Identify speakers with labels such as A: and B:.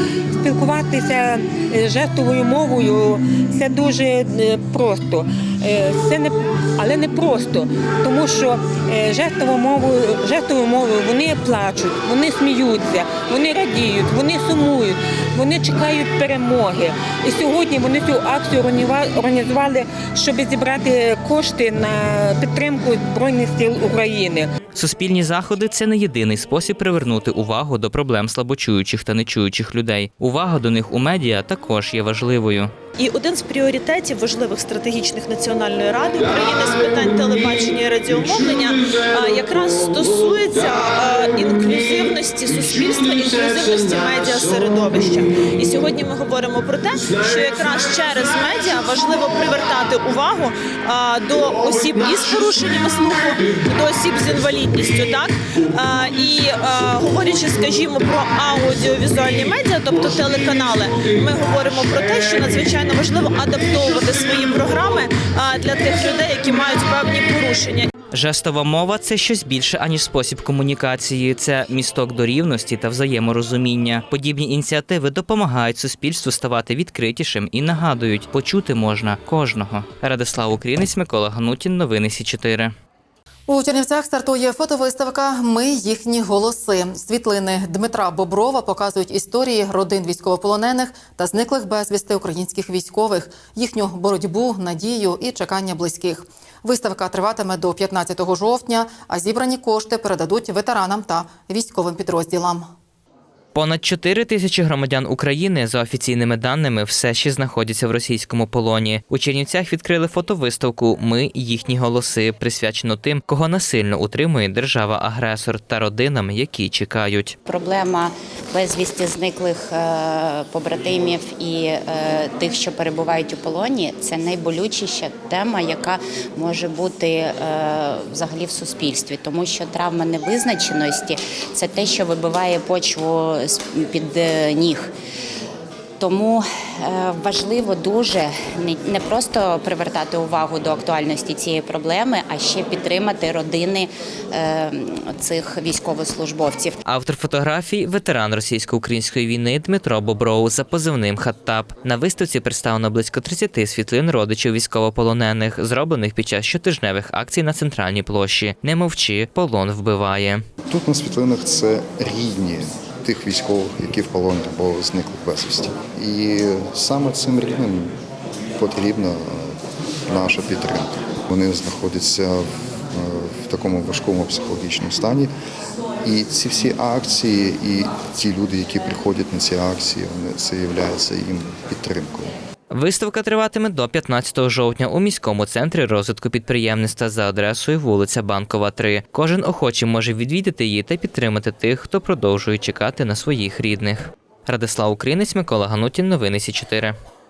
A: спілкуватися е, жестовою мовою це дуже е, просто. Це не але не просто, тому що жестову мову, жестовою мовою вони плачуть, вони сміються, вони радіють, вони сумують, вони чекають перемоги. І сьогодні вони цю акцію органіва- організували, щоб зібрати кошти на підтримку Збройних сил України.
B: Суспільні заходи це не єдиний спосіб привернути увагу до проблем слабочуючих та нечуючих людей. Увага до них у медіа також є важливою.
C: І один з пріоритетів важливих стратегічних Національної ради України з питань телебачення і радіомовлення якраз стосується інклюзивності суспільства, інклюзивності медіасередовища. І сьогодні ми говоримо про те, що якраз через медіа важливо привертати увагу а, до осіб із порушеннями слуху, до осіб з інвалідністю. Так А, і а, говорячи, скажімо, про аудіовізуальні медіа, тобто телеканали, ми говоримо про те, що надзвичайно важливо адаптовувати свої програми а, для тих людей, які мають певні порушення.
B: Жестова мова це щось більше аніж спосіб комунікації. Це місток до рівності та взаєморозуміння. Подібні ініціативи допомагають суспільству ставати відкритішим і нагадують, почути можна кожного. Радислав Українець, Микола Ганутін, новини Сі 4
D: У Чернівцях стартує фотовиставка Ми їхні голоси. Світлини Дмитра Боброва показують історії родин військовополонених та зниклих безвісти українських військових, їхню боротьбу, надію і чекання близьких. Виставка триватиме до 15 жовтня, а зібрані кошти передадуть ветеранам та військовим підрозділам.
B: Понад 4 тисячі громадян України за офіційними даними все ще знаходяться в російському полоні. У Чернівцях відкрили фотовиставку Ми їхні голоси, присвячену тим, кого насильно утримує держава-агресор та родинам, які чекають.
E: Проблема безвісті зниклих е, побратимів і е, тих, що перебувають у полоні, це найболючіша тема, яка може бути е, взагалі в суспільстві, тому що травма невизначеності це те, що вибиває почву під е, ніг. Тому е, важливо дуже не, просто привертати увагу до актуальності цієї проблеми, а ще підтримати родини е, цих військовослужбовців.
B: Автор фотографій ветеран російсько-української війни Дмитро Бобров за позивним Хаттаб. На виставці представлено близько 30 світлин родичів військовополонених, зроблених під час щотижневих акцій на центральній площі. Не мовчи, полон вбиває.
F: Тут на світлинах це рідні тих військових, які в полоні або зникли безвісті. І саме цим рідним потрібна наша підтримка. Вони знаходяться в, в такому важкому психологічному стані. І ці всі акції, і ті люди, які приходять на ці акції, вони це є їм підтримкою.
B: Виставка триватиме до 15 жовтня у міському центрі розвитку підприємництва за адресою вулиця Банкова, 3. Кожен охочий може відвідати її та підтримати тих, хто продовжує чекати на своїх рідних. Радислав Українець, Микола Ганутін, новини Сі 4